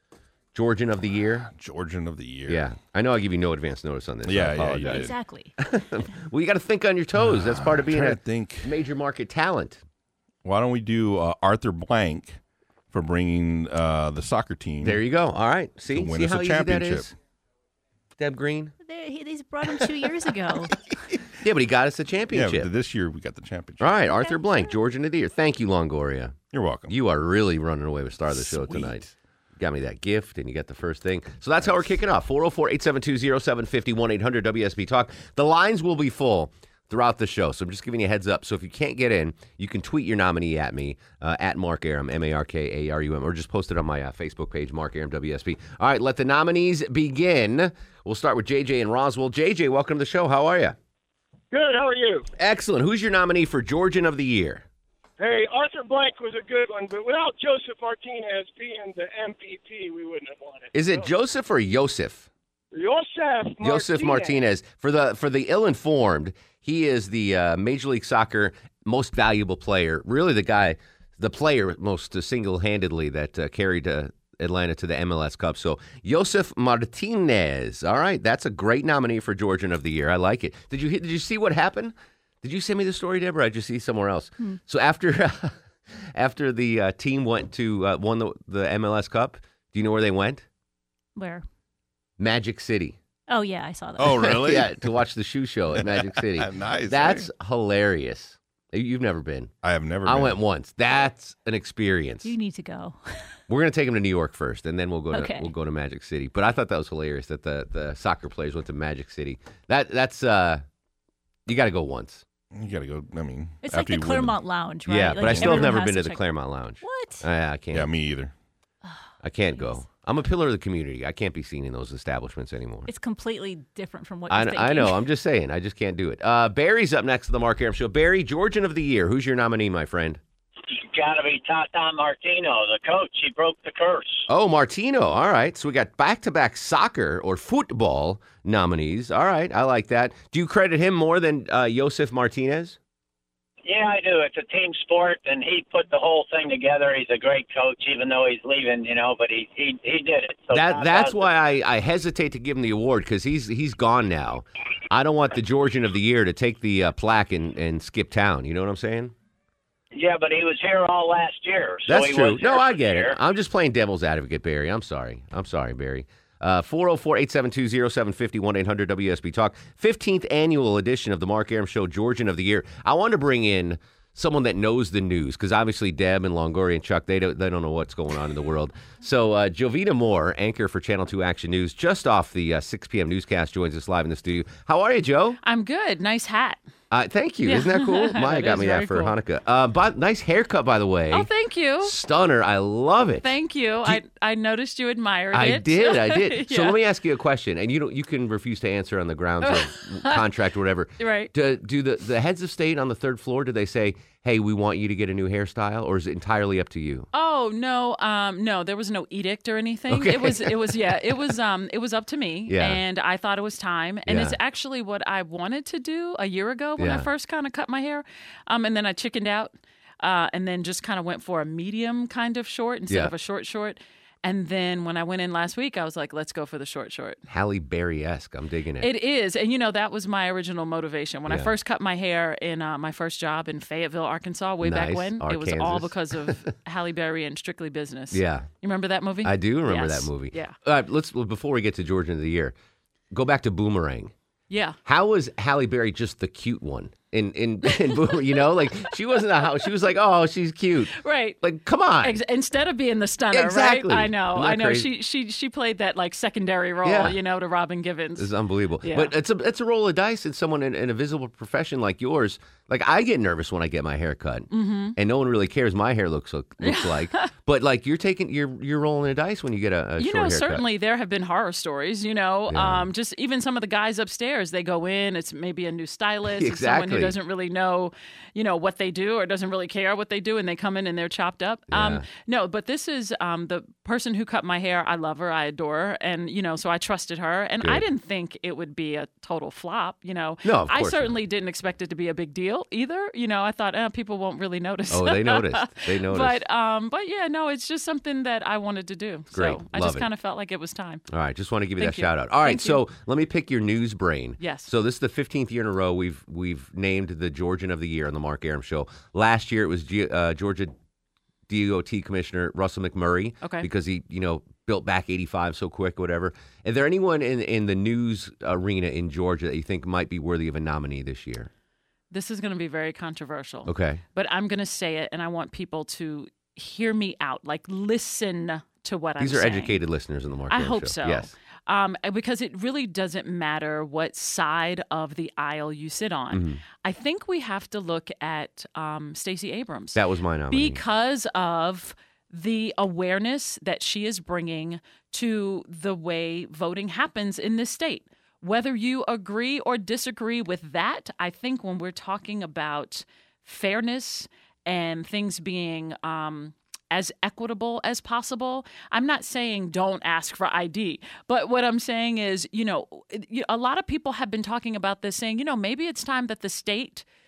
Georgian of the year? Georgian of the year. Yeah. I know I give you no advance notice on this. I Yeah, yeah, you apologize. did. Exactly. Well, you got to think on your toes. That's part of being trying a to think. major market talent. Why don't we do uh, Arthur Blank for bringing uh, the soccer team? There you go. All right. See, To win see us a how easy that championship. is. Deb Green. they, he- they brought him two years ago. Yeah, but he got us a yeah, championship. but this year we got the championship. All right, Arthur Blank, Georgian of the Year. Thank you, Longoria. You're welcome. You are really running away with star of the show Sweet. tonight. Got me that gift, and you got the first thing. So that's how we're kicking off. 404 872 750 800 WSB Talk. The lines will be full throughout the show. So I'm just giving you a heads up. So if you can't get in, you can tweet your nominee at me, uh, at Mark Aram, M A R K A R U M, or just post it on my uh, Facebook page, Mark Aram WSB. All right, let the nominees begin. We'll start with JJ and Roswell. JJ, welcome to the show. How are you? Good. How are you? Excellent. Who's your nominee for Georgian of the Year? Hey, Arthur Blank was a good one, but without Joseph Martinez being the MVP, we wouldn't have won it. Is it Joseph or Yosef? Joseph Martinez? Joseph Martinez for the for the ill-informed. He is the uh, Major League Soccer most valuable player. Really, the guy, the player most uh, single-handedly that uh, carried uh, Atlanta to the MLS Cup. So Joseph Martinez. All right, that's a great nominee for Georgian of the Year. I like it. Did you hear- did you see what happened? Did you send me the story, Deborah? I just see somewhere else. So after after the uh, team went to uh, won the, the MLS Cup, do you know where they went? Where? Magic City. Oh yeah, I saw that. Oh, really? yeah, to watch the shoe show at Magic City. Nice, That's hilarious. You've never been. I have never. I been. went once. That's an experience. You need to go. We're gonna take him to New York first, and then we'll go to Okay. we'll go to Magic City. But I thought that was hilarious that the the soccer players went to Magic City. That that's uh, you got to go once. You gotta go. I mean, It's after like the you win them. Claremont Lounge, right? Yeah, Like, but I still have everyone never has been to to the check- Claremont Lounge. Uh, What? I, I can't. Yeah, me either. I can't go. Jeez. I'm a pillar of the community. I can't be seen in those establishments anymore. It's completely different from what I, you're I thinking. know. I'm just saying. I just can't do it. Uh, Barry's up next to the Mark Aram Show. Barry, Georgian of the Year. Who's your nominee, my friend? Got to be Tata Martino, the coach. He broke the curse. Oh, Martino. All right. So we got back to back soccer or football nominees. All right. I like that. Do you credit him more than uh, Josef Martinez? Yeah, I do. It's a team sport, and he put the whole thing together. He's a great coach, even though he's leaving, you know. But he he, he did it. So that Tata's that's the- why I, I hesitate to give him the award because he's he's gone now. I don't want the Georgian of the Year to take the uh, plaque and, and skip town. You know what I'm saying? Yeah, but he was here all last year. So That's he true. was No, here I for get the it. year. I'm just playing devil's advocate, Barry. I'm sorry. I'm sorry, Barry. Uh, 404 872 0750 800 WSB Talk. 15th annual edition of the Mark Aram Show, Georgian of the Year. I want to bring in someone that knows the news because obviously Deb and Longoria and Chuck, they don't, they don't know what's going on in the world. So uh, Jovita Moore, anchor for Channel 2 Action News, just off the uh, 6 p.m. newscast, joins us live in the studio. How are you, Joe? I'm good. Nice hat. Uh, thank you. Yeah. Isn't that cool? Maya That got is me that very for cool. Hanukkah. Uh, but nice haircut, by the way. Oh, thank you. Stunner. I love it. Thank you. I, I noticed you admired it. I did. I did. So Yeah. let me ask you a question, and you don't, you can refuse to answer on the grounds of contract or whatever. Right. Do, do the, the heads of state on the third floor? Do they say, "Hey, we want you to get a new hairstyle," or is it entirely up to you? Oh no, um, no, there was no edict or anything. Okay. It was, it was, yeah, it was, um, it was up to me, Yeah. and I thought it was time, and it's Yeah. actually what I wanted to do a year ago when Yeah. I first kind of cut my hair, um, and then I chickened out, uh, and then just kind of went for a medium kind of short instead Yeah. of a short short, and then when I went in last week, I was like, let's go for the short short. Halle Berry esque. I'm digging it. It is, and you know that was my original motivation when I first cut my hair in uh, my first job in Fayetteville, Arkansas, way Nice, back when. It was all Arkansas. because of Halle Berry and Strictly Business. yeah, you remember that movie? I do remember Yes. that movie. Yeah, All right, let's well, before we get to Georgian of the Year, go back to Boomerang. yeah. How was Halle Berry just the cute one in in, in Boomerang? You know, like she wasn't a how she was like, oh, she's cute. Right. Like, come on. Ex- instead of being the stunner, Exactly. right? I know, Isn't that I know. crazy? She she she played that like secondary role, Yeah. you know, to Robin Givens. This is unbelievable. Yeah. But it's a it's a roll of dice. It's someone in, in a visible profession like yours. Like I get nervous when I get my hair cut, mm-hmm. and no one really cares my hair looks look, looks like. But like you're taking you're you're rolling a dice when you get a, a you short know, haircut. certainly there have been horror stories. You know, um, just even some of the guys upstairs, they go in. It's maybe a new stylist, it's someone Exactly. who doesn't really know, you know, what they do or doesn't really care what they do, and they come in and they're chopped up. Yeah. Um, no, but this is um, the person who cut my hair. I love her, I adore her, and you know, so I trusted her, and I Good. didn't think it would be a total flop. You know, No, of I course not. certainly didn't expect it to be a big deal either. You know, I thought eh, people won't really notice. Oh, they noticed. They noticed. But um, but yeah, no, it's just something that I wanted to do. Great. So I Love just it. kind of felt like it was time. All right, just want to give you Thank that you. shout out. All right, Thank you. so let me pick your news brain. Yes. So this is the 15th year in a row we've we've named the Georgian of the Year on the Mark Aram Show. Last year it was G- uh, Georgia DOT Commissioner Russell McMurray. Okay. Because he you know built back 85 so quick, whatever. Is there anyone in in the news arena in Georgia that you think might be worthy of a nominee this year? This is going to be very controversial, Okay. but I'm going to say it, and I want people to hear me out. Like, listen to what I'm These are saying. educated listeners in the Mark I Aram hope Show. so. Yes. Um, because it really doesn't matter what side of the aisle you sit on. Mm-hmm. I think we have to look at um, Stacey Abrams. That was my nominee. because of the awareness that she is bringing to the way voting happens in this state. Whether you agree or disagree with that, I think when we're talking about fairness and things being um, as equitable as possible, I'm not saying don't ask for ID, but what I'm saying is, you know, you- a lot of people have been talking about this, saying, you know, maybe it's time that the state